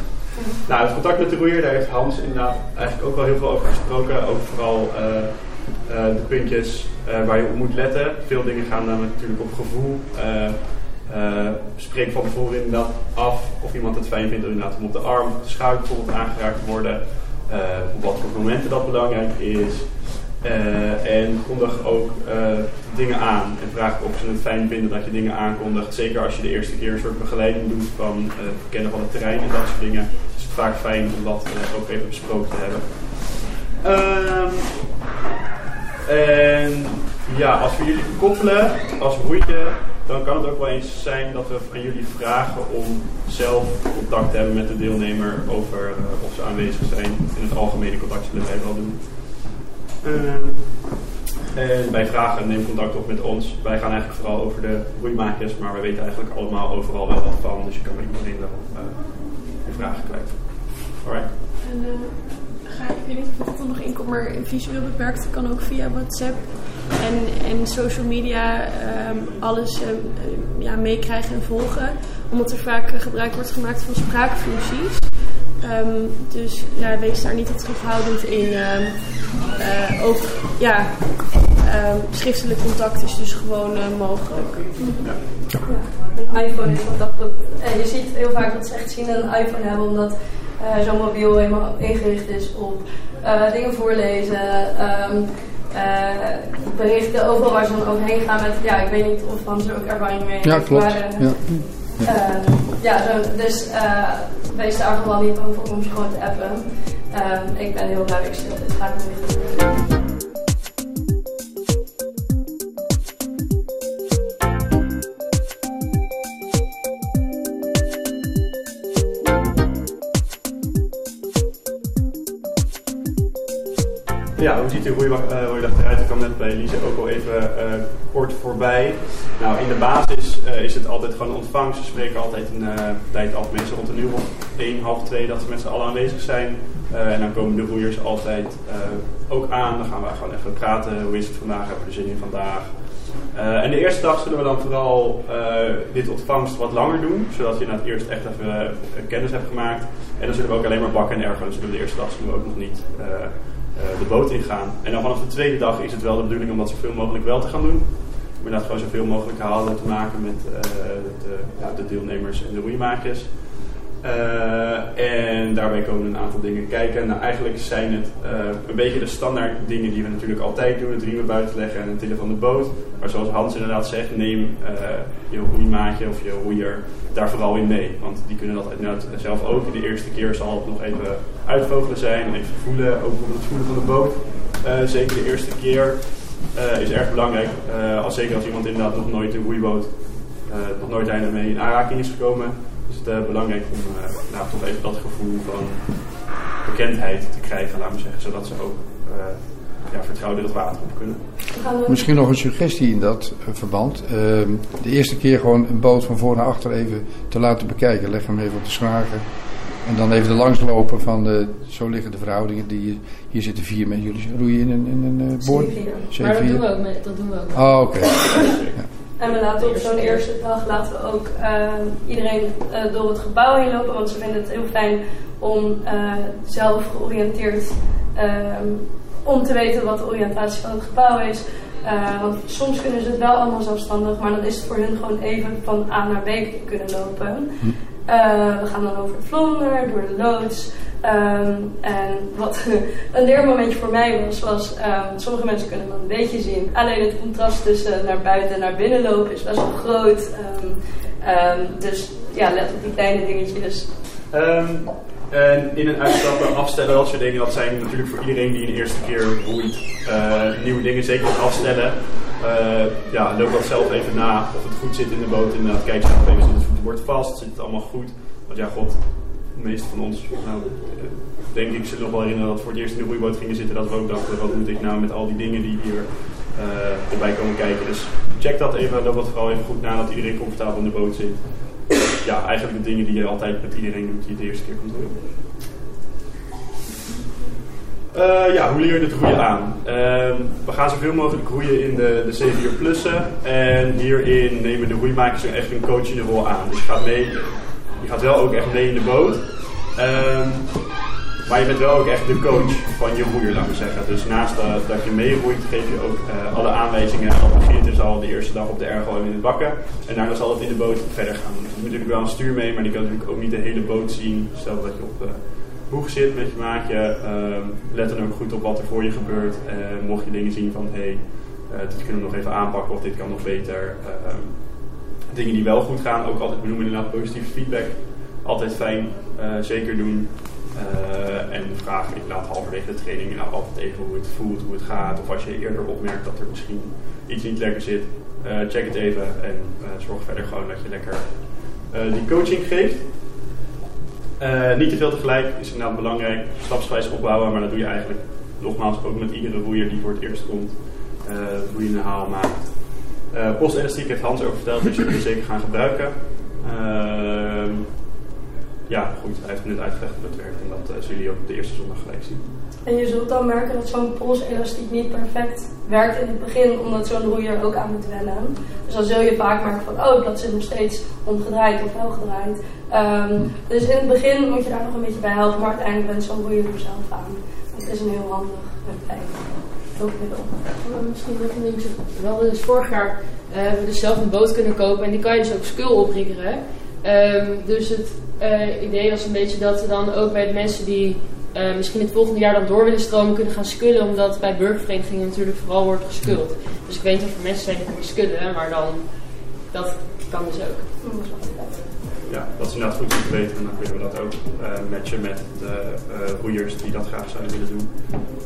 nou, het contact met de roeier, daar heeft Hans inderdaad eigenlijk ook wel heel veel over gesproken. Ook vooral uh, uh, de puntjes uh, waar je op moet letten. Veel dingen gaan namelijk natuurlijk op gevoel. Spreek van tevoren inderdaad af of iemand het fijn vindt inderdaad om op de arm, de schouder bijvoorbeeld aangeraakt te worden. Op wat voor momenten dat belangrijk is. En kondig ook dingen aan. En vraag of ze het fijn vinden dat je dingen aankondigt. Zeker als je de eerste keer een soort begeleiding doet van het verkennen van het terrein en dat soort dingen. Vaak fijn om dat ook even besproken te hebben. Ehm, en ja, als we jullie koppelen als roeitje dan kan het ook wel eens zijn dat we aan jullie vragen om zelf contact te hebben met de deelnemer over uh, of ze aanwezig zijn. In het algemene contact zullen wij wel doen. Uh, en bij vragen neem contact op met ons. Wij gaan eigenlijk vooral over de roeimaakjes, maar wij weten eigenlijk allemaal overal wel wat van. Dus je kan bij iedereen wel uh, je vragen kwijt. Alright. En, ga, ik weet niet of het er nog in komt, maar visueel beperkt kan ook via WhatsApp en, en social media um, alles um, ja, meekrijgen en volgen. Omdat er vaak gebruik wordt gemaakt van spraakfuncties. Um, dus ja, wees daar niet te terughoudend in. Uh, ook ja, schriftelijk contact is dus gewoon uh, mogelijk. Ja. ja. Een iPhone is wat dat. En je ziet heel vaak dat ze echt zien een iPhone hebben, omdat uh, zo'n mobiel helemaal ingericht is op dingen voorlezen. Uh, berichten overal waar ze dan overheen gaan met, ja, ik weet niet of Hans er ook ervaring mee Ja, klopt. Maar, ja. Uh, ja, zo, dus wees daar vooral niet voor om ze gewoon te appen. ik ben heel blij dat ik stil dit ga ik niet doen. Hoe roeidag, uh, eruit? Ik kwam net bij Lise ook al even uh, kort voorbij. Nou, in de basis uh, is het altijd gewoon ontvangst. We spreken altijd een tijd af, mensen rond een uur of 1, half 2 dat ze met z'n allen aanwezig zijn. en dan komen de roeiers altijd ook aan. Dan gaan we gewoon even praten. Hoe is het vandaag? Hebben we er zin in vandaag? En de eerste dag zullen we dan vooral dit ontvangst wat langer doen, zodat je na het eerst echt even kennis hebt gemaakt. En dan zullen we ook alleen maar bakken en ergen. Dus de eerste dag zullen we ook nog niet de boot ingaan. En dan vanaf de tweede dag is het wel de bedoeling om dat zoveel mogelijk wel te gaan doen. Om inderdaad gewoon zoveel mogelijk halen te maken met de, ja, de, deelnemers en de roeimakers. Uh, en daarbij komen een aantal dingen kijken. Nou, eigenlijk zijn het uh, een beetje de standaard dingen die we natuurlijk altijd doen. Het riemen buiten leggen en het tillen van de boot. Maar zoals Hans inderdaad zegt, neem uh, je roeimaatje of je roeier daar vooral in mee. Want die kunnen dat inderdaad zelf ook. De eerste keer zal het nog even uitvogelen zijn. Even voelen, ook het voelen van de boot. zeker de eerste keer is erg belangrijk. als, zeker als iemand inderdaad nog nooit een roeiboot, nog nooit mee in aanraking is gekomen is het uh, belangrijk om uh, nou, toch even dat gevoel van bekendheid te krijgen, laten we zeggen, zodat ze ook uh, ja, vertrouwd in het water op kunnen. Misschien nog een suggestie in dat verband. Ehm, de eerste keer gewoon een boot van voor naar achter even te laten bekijken. Leg hem even op de schragen. En dan even de langslopen van de, zo liggen de verhoudingen. Die, hier zitten vier met jullie roeien in een, in een boord. Maar dat doen we ook. Met, dat doen we ook. Oh, oké. Okay. ja. En we laten op zo'n eerste dag laten we ook uh, iedereen uh, door het gebouw heen lopen. Want ze vinden het heel fijn om uh, zelf georiënteerd om te weten wat de oriëntatie van het gebouw is. want soms kunnen ze het wel allemaal zelfstandig, maar dan is het voor hun gewoon even van A naar B kunnen lopen. Hm. we gaan dan over het vlonder, door de loods. Um, en wat een leermomentje voor mij was, was um, sommige mensen kunnen dat een beetje zien. Alleen het contrast tussen naar buiten en naar binnen lopen is best wel groot. Um, dus ja, let op die kleine dingetjes. en in een uitstappen, afstellen, dat soort dingen, dat zijn natuurlijk voor iedereen die een eerste keer roeit. Uh, nieuwe dingen zeker afstellen. Uh, ja, loop dat zelf even na of het goed zit in de boot. Inderdaad, kijk zelf even, zit het voetbord vast, zit het allemaal goed. Want ja, god, de meeste van ons, nou, denk ik, zullen nog wel herinneren dat we voor het eerst in de roeiboot gingen zitten. Dat we ook dachten, wat moet ik nou met al die dingen die hier uh, erbij komen kijken. Dus check dat even, loop dat vooral even goed na dat iedereen comfortabel in de boot zit. Ja, eigenlijk de dingen die je altijd met iedereen doet die je de eerste keer komt doen. Uh, ja, hoe leer je het roeien aan? Uh, we gaan zoveel mogelijk roeien in de, de C4 Plussen. En hierin nemen de roeimakers echt een coachende rol aan. Dus gaat mee je gaat wel ook echt mee in de boot. Um, maar je bent wel ook echt de coach van je roeier, laten we zeggen. Dus naast dat, je meeroeit, geef je ook uh, alle aanwijzingen. Al begint dus al de eerste dag op de ergo in het bakken. En daarna zal het in de boot verder gaan. Dus je moet natuurlijk wel een stuur mee, maar die kan natuurlijk ook niet de hele boot zien. Stel dat je op de boeg zit met je maatje. Uh, let dan ook goed op wat er voor je gebeurt. Uh, mocht je dingen zien van, hé, hey, uh, dit kunnen we nog even aanpakken of dit kan nog beter. Ehm, dingen die wel goed gaan, ook altijd benoemen inderdaad positieve feedback. Altijd fijn, uh, zeker doen. Uh, en vraag laat halverwege de training nou altijd even hoe het voelt, hoe het gaat. Of als je eerder opmerkt dat er misschien iets niet lekker zit, uh, check het even en zorg verder gewoon dat je lekker die coaching geeft. niet te veel tegelijk is inderdaad belangrijk. Stapsgewijs opbouwen, maar dat doe je eigenlijk nogmaals ook met iedere roeier die voor het eerst komt. hoe je een haal maakt. Uh, postelastiek heeft Hans ook verteld, dus je het zeker gaan gebruiken. Uh, ja, goed, hij heeft net uitgelegd hoe dat werkt en dat uh, zullen jullie ook op de eerste zondag gelijk zien. En je zult dan merken dat zo'n polselastiek niet perfect werkt in het begin, omdat zo'n roeier ook aan moet wennen. Dus dan zul je vaak merken van, oh, dat zit nog steeds omgedraaid of wel gedraaid. Um, dus in het begin moet je daar nog een beetje bij helpen, maar uiteindelijk bent zo'n roeier er zelf aan. Het is een heel handig hulpmiddel. Misschien nog. We dus vorig jaar uh, hebben we dus zelf een boot kunnen kopen en die kan je dus ook skul opriggeren. Um, dus het uh, idee was een beetje dat we dan ook bij de mensen die uh, misschien het volgende jaar dan door willen stromen kunnen gaan skullen, omdat bij burgerverenigingen natuurlijk vooral wordt geskult. Dus ik weet niet of er mensen zijn die kunnen skullen, maar dan dat kan dus ook. Ja, dat is inderdaad goed om te weten en dan kunnen we dat ook matchen met de roeiers die dat graag zouden willen doen.